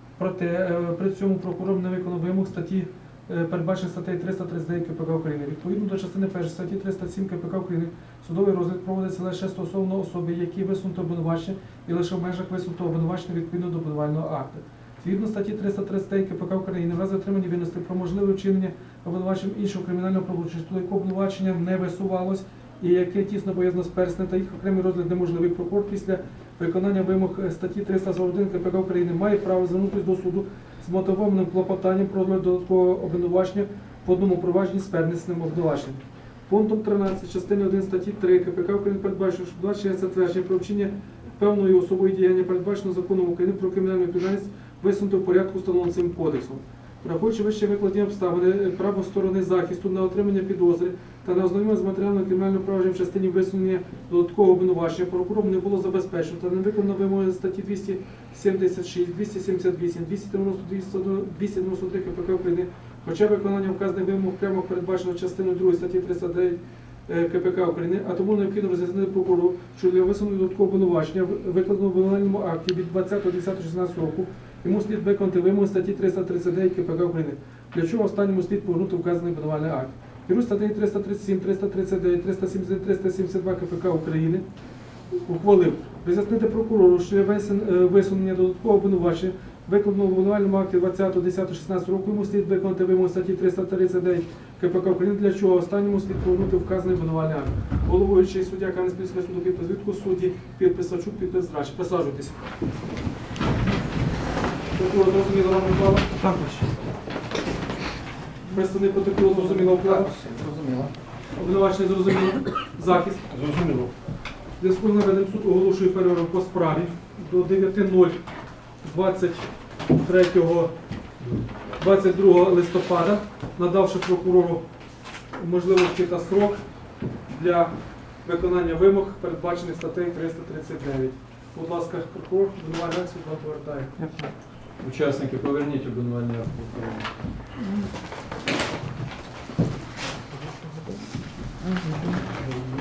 Проте е, при цьому прокурор не виконав вимог статті е, передбачених статтею 339 КПК України. Відповідно до частини 1 статті 307 КПК України судовий розгляд проводиться лише стосовно особи, які висунуто обвинувачення, і лише в межах висунутого обвинувачення відповідно до обвинувального акту. Згідно статті 339 КПК України, в разі отримання відомостей про можливе вчинення обвинуваченням іншого кримінального правопорушення, до якого обвинувачення не висувалось, і яке тісно пов'язано з перснем та їх окремий розгляд неможливий прокурор після виконання вимог е, статті 341 КПК України має право звернутися до суду з мотивованим клопотанням про розгляд додаткового обвинувачення в одному провадженні з пернесним обвинуваченням. Пунктом 13 частини 1 статті 3 КПК України передбачено, що обвинувачення це твердження про вчинення певної особою діяння передбачено законом України про кримінальну відповідальність висунуто в порядку, встановленого цим кодексом. Враховуючи вище викладені обставини, е, право сторони захисту на отримання підозри та на ознайомлення з матеріальним кримінального провадженням в частині висунення додаткового обвинувачення прокурором не було забезпечено та не виконано вимоги статті 276, 278, 290, 293 КПК України, хоча виконання вказаних вимог прямо передбачено частиною 2 статті 309 е, КПК України, а тому необхідно роз'яснити прокурору, що для висунення додаткового обвинувачення, викладеного в обвинувальному акті від 20.10.16 року, йому слід виконати вимоги статті 339 КПК України, для чого останньому слід повернути вказаний обвинувальний акт. Керуй статтею 337, 339, 370, 372 КПК України ухвалив роз'яснити прокурору, що е, висунення додаткового обвинувачення, викладеного в обвинувальному акті 20.10.16 року, йому слід виконати вимоги статті 339 КПК України, для чого останньому слід повернути вказаний обвинувальний акт. Головуючий суддя Кам'янського суду підпис відку судді, підпис Савчук, підпис Драч. Присаджуйтесь. Прокурор зрозуміло вам уклала? Також. Представник протоколу зрозуміло уклала? Зрозуміло. Обвинувачений зрозуміло. Захист. Зрозуміло. Зв'язку з наведеним суд оголошує перерву по справі до 9.023 22 листопада, надавши прокурору можливості та срок для виконання вимог, передбачених статтею 339. Будь ласка, прокурор, обвинувальний акт суд вам повертає. Учасники, поверніть обвинувальний акт. прокурору.